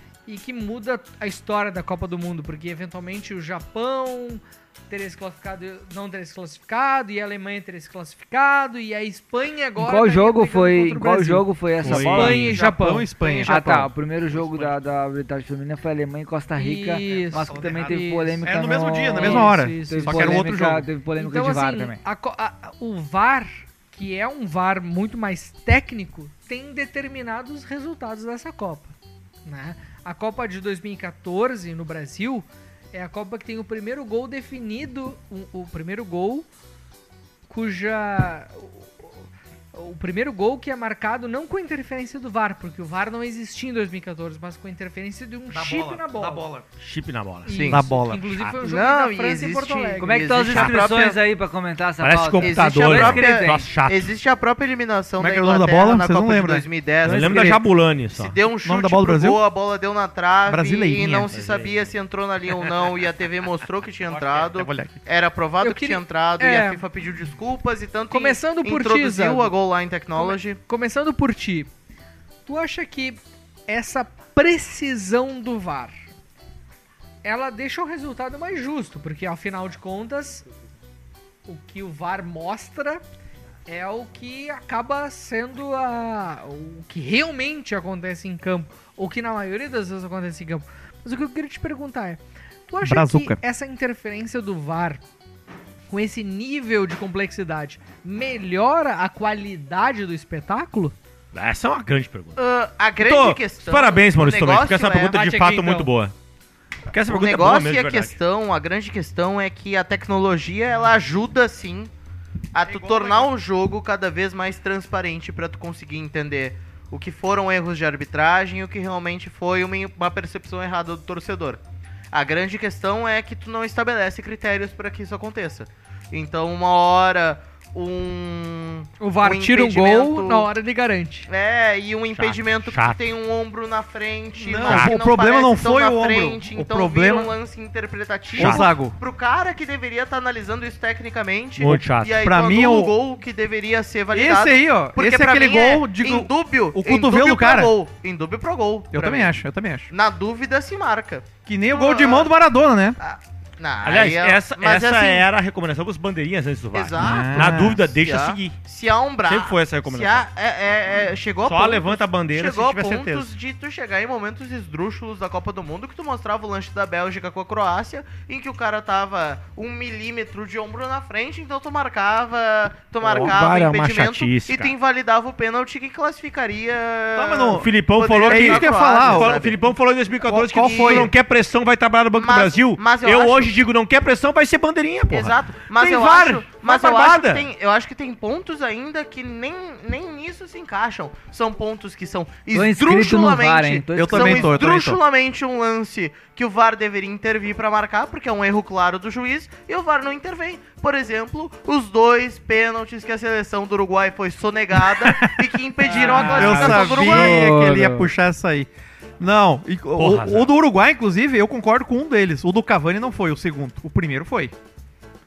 e que muda a história da Copa do Mundo, porque eventualmente o Japão teria se classificado, não teria se classificado, e a Alemanha teria se classificado, e a Espanha Em agora. qual estaria jogo brigando foi? contra o Em qual Brasil. jogo foi essa Foi bola? Espanha e Japão. Japão e Espanha. Ah tá, o primeiro jogo da, da Britânia Feminina foi Alemanha e Costa Rica, Isso. mas que também teve Isso. polêmica Era no mesmo dia, É, na Isso, mesma hora. isso, Teve isso. Só que era um outro polêmica- jogo. Teve polêmica Então, de VAR assim, também. a co- a- a- o VAR, que é um VAR muito mais técnico, tem determinados resultados dessa Copa. Né? A Copa de 2014 no Brasil é a Copa que tem o primeiro gol definido, o, o primeiro gol cuja. O, o primeiro gol que é marcado não com a interferência do VAR, porque o VAR não existia em 2014, mas com a interferência de um chip na bola. Da bola. Chip na bola. Isso, Na bola. que Inclusive foi um jogo Não, da e França e Porto existe- Alegre. Como é que estão as Existe a inscrições própria- aí pra comentar essa Parece pauta? computador, Existe a né? própria- Nossa, chato. Existe a própria eliminação Como é da que é o nome da Inglaterra bola? na Vocês Copa não de lembram, né? 2010. Eu lembro da que Jabulani só. Se deu um nome chute da bola do pro Brasil? gol, a bola deu na trave e Brasileirinha. não se sabia se entrou na linha ou não. E a TV mostrou que é, tinha entrado. Olha aqui. Era provado Eu que queria- tinha entrado e é. a FIFA pediu desculpas e tanto Começando in- por ti, introduziu Zado. a Goal Line Technology. Começando por ti, tu acha que essa precisão do VAR ela deixa o resultado mais justo, porque afinal de contas, o que o VAR mostra é o que acaba sendo a, o que realmente acontece em campo, ou que na maioria das vezes acontece em campo. Mas o que eu queria te perguntar é: tu acha Brazuca. que essa interferência do VAR com esse nível de complexidade melhora a qualidade do espetáculo? Essa é uma grande pergunta. Ah, a grande Tô- questão. Parabéns, o Maurício Tomé, porque essa negócio é- pergunta é bate de aqui, fato então. muito boa. Porque essa O pergunta é boa negócio mesmo, e de a verdade. questão, a grande questão é que a tecnologia ela ajuda sim a tu tornar um jogo cada vez mais transparente pra tu conseguir entender o que foram erros de arbitragem e o que realmente foi uma, uma percepção errada do torcedor. A grande questão é que tu não estabelece critérios pra que isso aconteça. Então, uma hora um O VAR Um tira um gol, impedimento- na hora ele garante. é, e um impedimento que chato. tem um ombro na frente. Não, mas que o problema não parece tão foi na o ombro. frente, O então problema- vira um lance interpretativo. Ô, Zago, Pro cara que deveria estar analisando isso tecnicamente. Muito chato. E aí Pra tu mim, é anula o- o gol que deveria ser validado. esse aí, ó. porque esse é pra aquele mim gol é de. indúbio. o cotovelo do indúbio cara. Pro gol, indúbio pro gol. Eu pra também mim. acho, eu também acho. Na dúvida se marca. Que nem o gol de mão do Maradona, né? Na Aliás, área, essa, mas essa assim, era a recomendação dos bandeirinhas antes do VAR. Exato. Na Ah, dúvida, deixa há- seguir. Se há um braço. Sempre foi essa a se recomendação. há, é, é, é, chegou a Só ponto- levanta a bandeira Chegou se a tiver pontos certeza. de tu chegar em momentos esdrúxulos da Copa do Mundo que tu mostrava o lanche da Bélgica com a Croácia, em que o cara tava um milímetro de ombro na frente, então tu marcava, tu marcava VAR é o uma impedimento e chatice, tu cara. invalidava o pênalti que classificaria. Tá, mas não- O Filipão Ah, Poderia falou ter que. É isso que eu ia claro, falar, Fala- ó. sabe? o Filipão falou em 2014 Qual que foi? tu não quer pressão, vai trabalhar no Banco Mas- do Brasil. mas eu eu acho- hoje digo não quer pressão, vai ser bandeirinha, pô. Exato, mas Tem eu VAR, acho, mas mas eu acho, barbada. que tem, eu acho que tem pontos ainda que nem, nem nisso se encaixam. São pontos que são Tô inscrito no VAR, hein? esdrúxulamente Tô Eu inscrito. São também tô, eu também tô. esdrúxulamente um lance que o VAR deveria intervir pra marcar, porque é um erro claro do juiz, e o VAR não intervém. Por exemplo, os dois pênaltis que a seleção do Uruguai foi sonegada e que impediram a Ah, Eu classificação do sabia Uruguai. Uruguai. que ele ia puxar essa aí. Não, e- Porra, o, Zago. o do Uruguai, inclusive, eu concordo com um deles. O do Cavani não foi, o segundo. O primeiro foi.